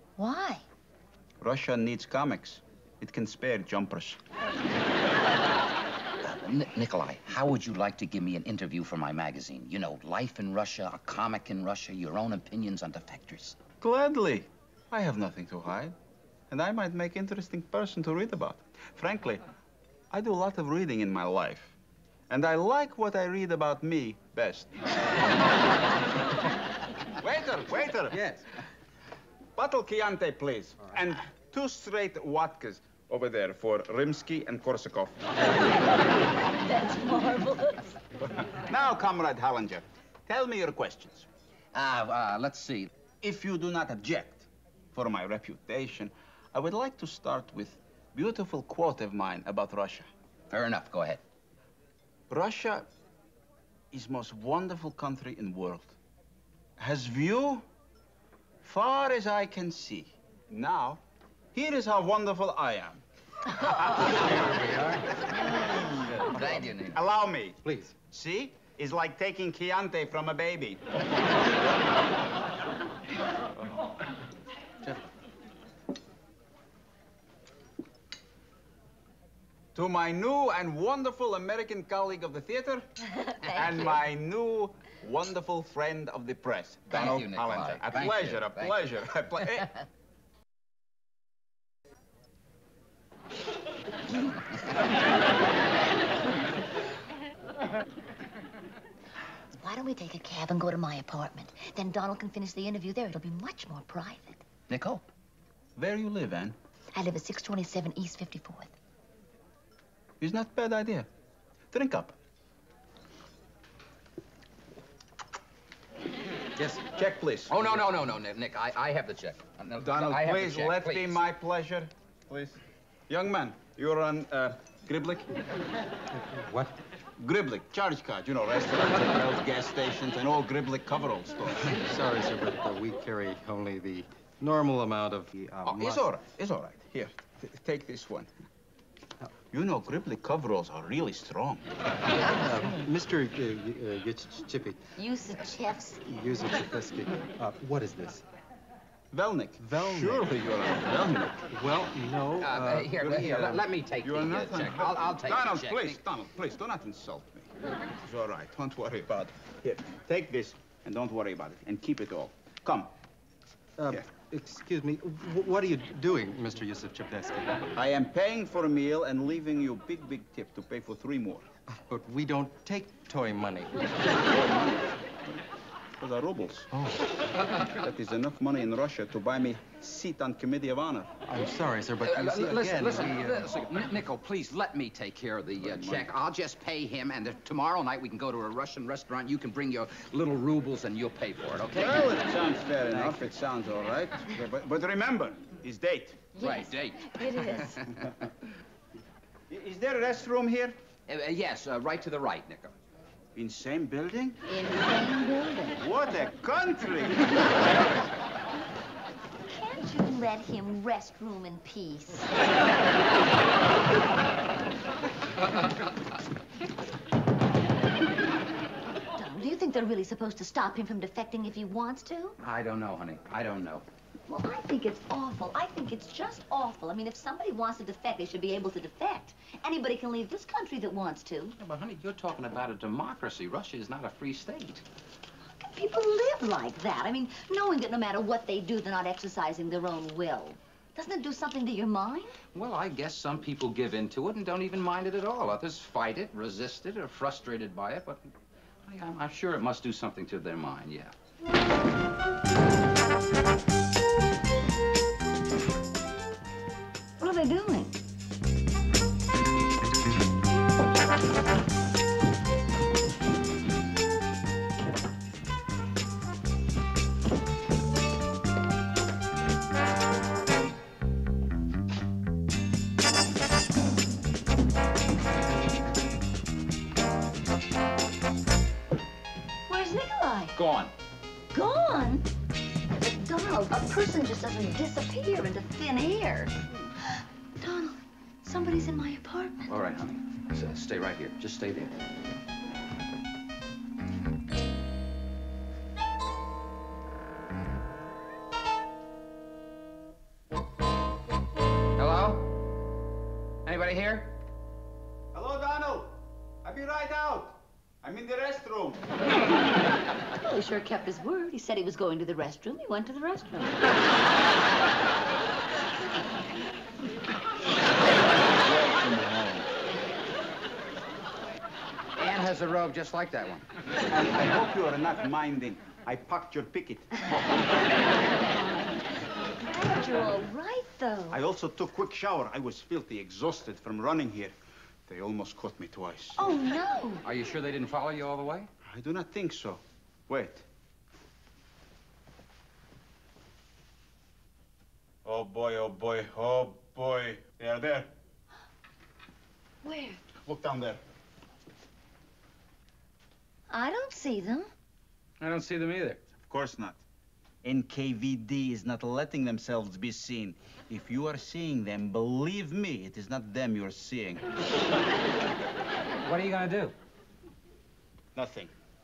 Why? Russia needs comics. It can spare jumpers. Uh, N- Nikolai, how would you like to give me an interview for my magazine? You know, life in Russia, a comic in Russia, your own opinions on defectors. Gladly. I have nothing to hide. And I might make interesting person to read about. Frankly, I do a lot of reading in my life. And I like what I read about me best. waiter, waiter. Yes. Bottle Chianti, please. And two straight vodkas over there for Rimsky and Korsakov. That's marvelous. now, Comrade Hollinger, tell me your questions. Ah, uh, let's see. If you do not object for my reputation, I would like to start with beautiful quote of mine about Russia. Fair enough, go ahead. Russia is most wonderful country in world. Has view far as I can see. Now, here is how wonderful I am. Thank you. Allow me. Please. See? It's like taking Chianti from a baby. to my new and wonderful American colleague of the theater and you. my new wonderful friend of the press, Thank Donald you, Nikolai. Hollinger. A Thank pleasure, you. a Thank pleasure, a ple- eh, Why don't we take a cab and go to my apartment? Then Donald can finish the interview there. It'll be much more private. Nicole, Where do you live, Ann? I live at 627 East 54th. It's not bad idea. Drink up. Yes. Check, please. Oh, no, no, no, no, Nick. I, I have the check. Uh, no, Donald, I please check, let me please. my pleasure. Please. Young man, you're on uh, Griblik? What? Griblik, charge card, you know, restaurants, hotels, gas stations, and all Griblik coverall stores. Sorry, sir, but uh, we carry only the normal amount of. Uh, Oh, it's all right, it's all right. Here, take this one. You know, Griblik coveralls are really strong. Uh, Mr. Uh, Yichipik, Yusachevsky. Yuzachevsky, uh, what is this? Velnik. Velnik. Surely you're a Velnik. Well, no. Uh, Uh, here, really, here, uh, let, let me take You the are uh, check. I'll, I'll take Donald, the check. please, Donald, please, do not insult me. It's all right. Don't worry about it. Here, take this, and don't worry about it, and keep it all. Come. uh, Yeah. Excuse me. What are you doing, Mr. Yusuf Yusachevsky? I am paying for a meal and leaving you big, big tip to pay for three more. But we don't take toy money. Those are rubles. Oh. that is enough money in Russia to buy me seat on Committee of Honor. I'm sorry, sir, but Uh, you see, listen, again, listen, we, uh, listen, N- Nico, please let me take care of the uh, check. I'll just pay him, and if tomorrow night we can go to a Russian restaurant. You can bring your little rubles, and you'll pay for it, okay? Well, it sounds fair enough. It sounds all right. But, but remember, his date. Right, date. It is. Is there a restroom here? Uh, yes, uh, right to the right, Nico. In same building? In same building. What a country! Can't you let him rest room in peace? Donald, do you think they're really supposed to stop him from defecting if he wants to? I don't know, honey. I don't know. Well, I think it's awful. I think it's just awful. I mean, if somebody wants to defect, they should be able to defect. Anybody can leave this country that wants to. Yeah, but, honey, you're talking about a democracy. Russia is not a free state. How can people live like that? I mean, knowing that no matter what they do, they're not exercising their own will. Doesn't it do something to your mind? Well, I guess some people give in to it and don't even mind it at all. Others fight it, resist it, or frustrated by it, but I- I'm, I'm sure it must do something to their mind, yeah. Doing? Where's Nikolai? Gone. Gone? Donald, a person just doesn't disappear into thin air. Donald, somebody's in my apartment. All right, honey. S- stay right here. Just stay there. Hello? Anybody here? Hello, Donald. I'll be right out. I'm in the restroom. Well, he sure kept his word. He said he was going to the restroom. He went to the restroom. has a robe just like that one. I hope you are not minding. I packed your picket. Glad you're all right, though. I also took quick shower. I was filthy exhausted from running here. They almost caught me twice. Oh, no. Are you sure they didn't follow you all the way? I do not think so. Wait. Oh boy, oh boy, oh boy. They are there. Where? Look down there. I don't see them. I don't see them either. Of course not. NKVD is not letting themselves be seen. If you are seeing them, believe me, it is not them you are seeing. What are you gonna do? Nothing.